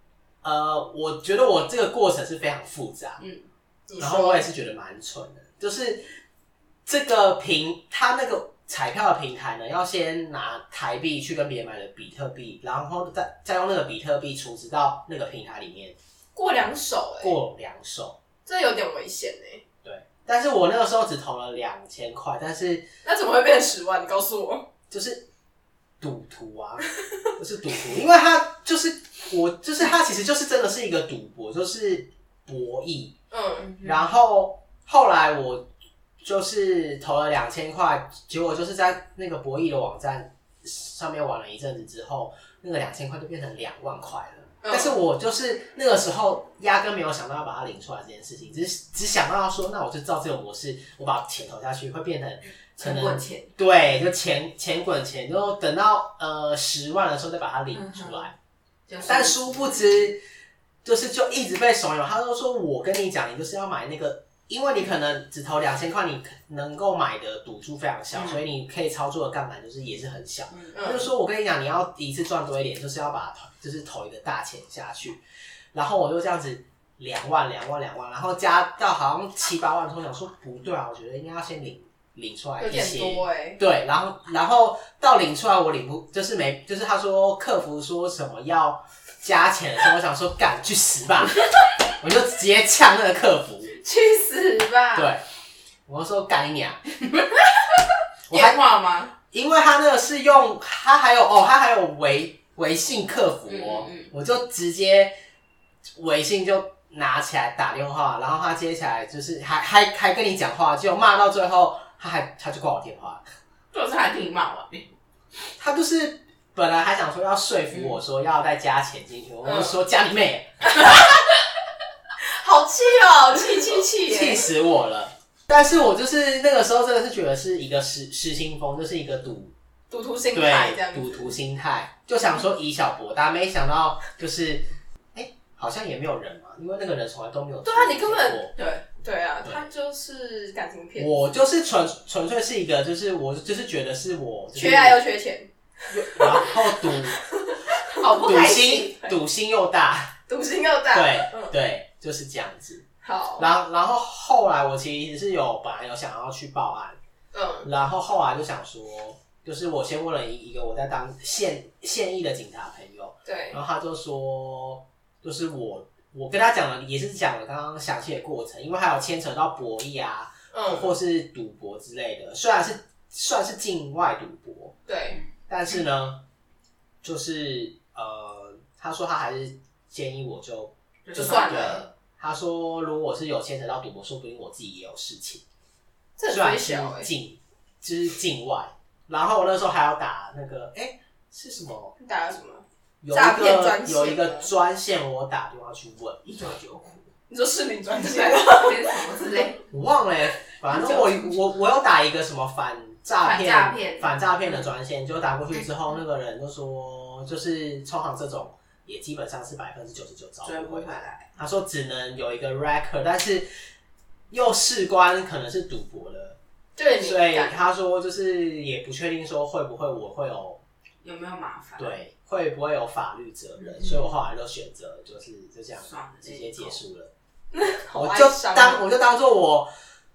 呃，我觉得我这个过程是非常复杂，你然后我说也是觉得蛮蠢的，就是这个平他那个。彩票的平台呢，要先拿台币去跟别人买的比特币，然后再再用那个比特币储值到那个平台里面过两手哎、过两手，这有点危险哎、对，但是我那个时候只投了两千块，但是那怎么会变成十万？你告诉我，就是赌徒啊，就是赌徒，因为他就是我，就是他其实就是真的是一个赌博，就是博弈。嗯，然后后来我就是投了两千块，结果就是在那个博弈的网站上面玩了一阵子之后，那个两千块就变成两万块了。嗯但是我就是那个时候压根没有想到要把它领出来这件事情，只是只想到说，那我就照这个模式，我把钱投下去会变成可钱能滚钱，对，就钱钱滚钱，然后等到呃十万的时候再把它领出嗯来。就是但殊不知，就是就一直被怂恿，他就说我跟你讲，你就是要买那个。因为你可能只投两千块，你能够买的赌注非常小，嗯所以你可以操作的杠杆就是也是很小。嗯他就说：“我跟你讲，你要一次赚多一点，就是要把投就是投一个大钱下去。”然后我就这样子两万、两万、两万，然后加到好像七八万的时候，我想说不对啊，我觉得应该要先领领出来有一点些。多哎、对，然后然后到领出来，我领不就是没，就是他说客服说什么要加钱的时候，我想说敢去 死吧，我就直接呛那个客服，去啊死吧！对，我就说干 你娘，我还电话吗？因为他那个是用，他还有哦，他还有微微信客服哦，嗯嗯嗯我就直接微信就拿起来打电话，然后他接起来就是还还还跟你讲话，就骂到最后，他还他就挂我电话，就是还挺啊骂我的，他就是本来还想说要说服嗯我说要再加钱进去，我就说加你妹，好气哦，气气气气耶！死我了。但是我就是那个时候真的是觉得是一个失失心疯，就是一个赌赌徒心态这样对，子，赌徒心态，就想说以小博大，没想到就是，哎、好像也没有人嘛，因为那个人从来都没有对啊出你根本现过对，对啊，对他就是感情骗子，我就是纯纯粹是一个，就是我就是觉得是我、就是缺爱又缺钱，然后赌好不赌开心心，赌心又 大，赌性又大。对嗯，对，就是这样子。好，然后然后后来我其实是有本来有想要去报案，嗯然后后来就想说，就是我先问了一一个我在当现现役的警察朋友。对，然后他就说，就是我我跟他讲了，也是讲了刚刚详细的过程，因为还有牵扯到博弈啊，嗯或是赌博之类的。虽然是算是境外赌博，对，但是呢，就是呃，他说他还是建议我就就算算了，了。他说，如果是有牵扯到赌博，说不定我自己也有事情。这虽然很是啊小欸哎，境，就是境外。然后我那时候还要打那个，哎、是什么？你打了什么？有诈一骗个专线有一个吗专线，我打电话去问，一九九五，你说市民专对线，这是什么之类，我忘了欸、反正我我我有打一个什么反诈反骗诈骗嗯反诈骗的专线，就打过去之后，那个人就说，就是抽行这种也基本上是百分之九十九 找追不不回回来。来，他说只能有一个 record，但是又事关可能是赌博的，对所以你感他说就是也不确定说会不会我会有有没有麻烦？，对，会不会有法律责任？嗯所以我后来就选择就是就这样算了直接结束了。 好我哀就伤哦当我就当做我